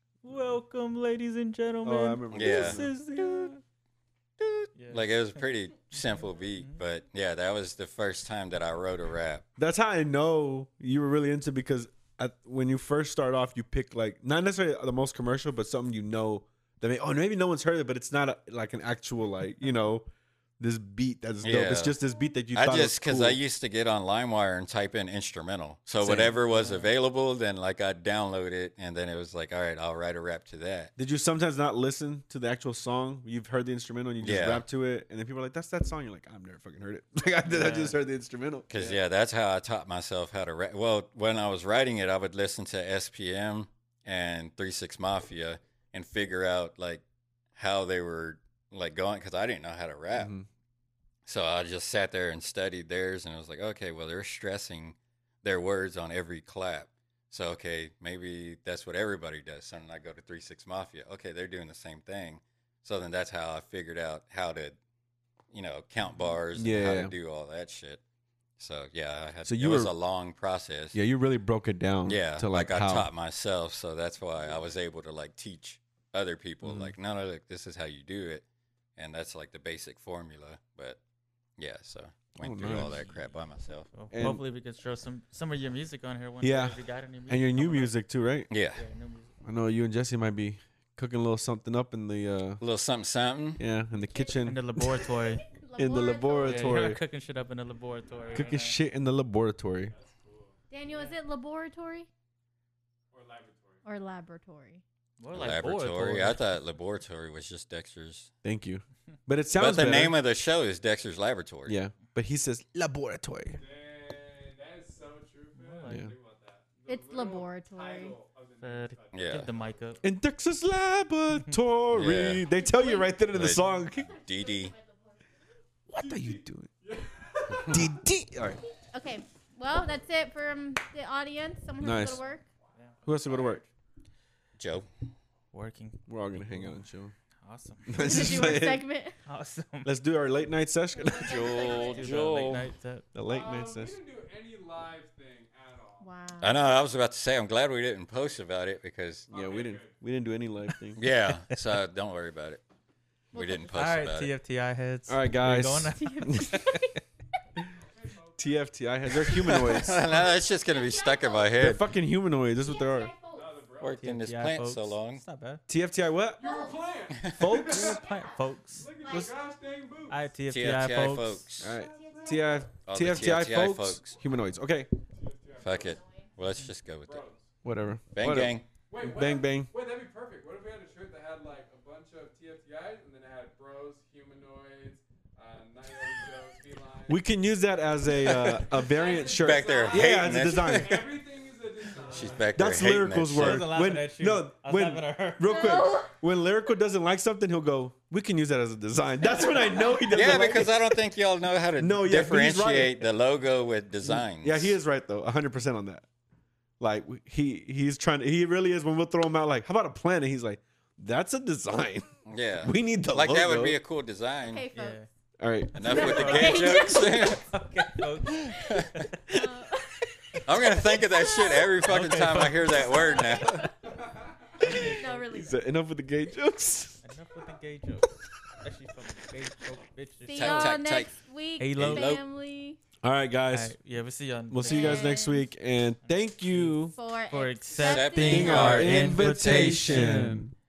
Welcome, ladies and gentlemen. Oh, I remember. Yeah. This is the. Yeah. Like it was a pretty simple beat, but yeah, that was the first time that I wrote a rap. That's how I know you were really into because at, when you first start off, you pick like not necessarily the most commercial, but something you know that may, oh maybe no one's heard it, but it's not a, like an actual like you know this beat that's dope. It's Yeah. just this beat that you. I thought just because because I used to get on LimeWire and type in instrumental, so Same. whatever was available, then like I'd download it, and then it was like, all right, I'll write a rap to that. Did you sometimes not listen to the actual song? You've heard the instrumental and you just Yeah. rap to it, and then people are like, "That's that song." You're like, "I've never fucking heard it." Like I, did, I Yeah. just heard the instrumental. Because yeah. that's how I taught myself how to rap. Well, when I was writing it, I would listen to SPM and Three Six Mafia and figure out like how they were like going because I didn't know how to rap. Mhm. So I just sat there and studied theirs, and I was like, okay, well, they're stressing their words on every clap. So okay, maybe that's what everybody does. So then I go to Three Six Mafia. Okay, they're doing the same thing. So then that's how I figured out how to, you know, count bars and how Yeah. to do all that shit. So yeah, I had, So so you it was were- a long process. Yeah, you really broke it down. Yeah, to like, I how taught myself, so that's why I was able to like teach other people. Mhm. Like, no, no, look, this is how you do it, and that's like the basic formula. But yeah, so went Oh, through all nice. that crap by myself. Well, And- hopefully we can throw some some of your music on here one Yeah. day if you got any music and your new coming up. music too, right? Yeah, Yeah, new music. I know you and Jesse might be cooking a little something up in the uh a little something, something. yeah in the kitchen. In the laboratory. in the yeah, you laboratory. cooking shit up in the laboratory. Cooking shit in the laboratory. Daniel, is it laboratory? Or laboratory. More like laboratory. laboratory. I thought laboratory was just Dexter's, Thank you. But it but sounds the better. name of the show is Dexter's Laboratory. yeah. But he says laboratory. that is so true, Yeah. It's laboratory. Uh, Yeah. Get the mic up. In Texas laboratory, Yeah. they tell you right then in the Like- song. DD. What are you doing? DD. All right. Okay. Well, that's it from the audience. Someone has to Nice. go to work. Who has to go to work? Joe. Working. We're all gonna hang out and chill. Awesome. Let's, Did just you work like- segment? Awesome. let's do our late night session. Joel. Dude, that late Joel. night tip. the late Um, night we session. didn't do any live thing at all. Wow. I know. I was about to say, I'm glad we didn't post about it because, Yeah, we didn't we didn't do any live thing. Um, yeah. so don't worry about it. We didn't All post right, about it. TFTI heads. All right, We're guys. going to- TFTI has they're humanoids. no, that's just gonna be stuck in my they're head. fucking humanoids. That's what they are. Worked in this TFTI plant folks. so long. It's not bad. TFTI what? You're a plant. Folks. Plant folks. Look at your gosh dang boots. All right, TFTI, TFTI All right. folks. folks. TF, All the TFTI, TFTI folks, folks. Humanoids. Okay. Fuck it. Well, let's just go with it. Whatever. Bang Whatever. gang. Wait, what Bang, if- bang. Wait, that'd be perfect. What if we had a shirt that had like a bunch of TFTIs and then it had bros, humanoids, uh, night joes, felines. We can use that as a uh, a variant shirt. Back there Yeah, hating it's a that design. shit. Everything is a design. She's back there That's hating that Lyrical's shit. I word. wasn't laughing When- at you. no, I was when- laughing at her. Real quick. When Lyrical doesn't like something, he'll go, we can use that as a design. That's when I know he doesn't Yeah, like because it. I don't think y'all know how to No, yeah, he's right. differentiate the logo with design. Yeah, he is right, though. 100% on that. Like, he he's trying to, he really is. When we'll throw him out, like, how about a planet? He's like, that's a design. Yeah. We need the like that would be a logo. cool design. Okay, Yeah. folks. All right. Enough with the gay jokes. Okay, folks. Uh, I'm gonna think of that shit every fucking Okay, time I fuck. hear that word now. No, really. He said, enough with the gay jokes. Enough with the gay jokes. Especially from the gay joke bitches. See Tight, y'all tight, tight. next week, Halo. Halo. family. All right, All guys. right, yeah, we'll see you on We'll see you guys next week, and thank you. For, for Accepting accepting our our invitation. invitation.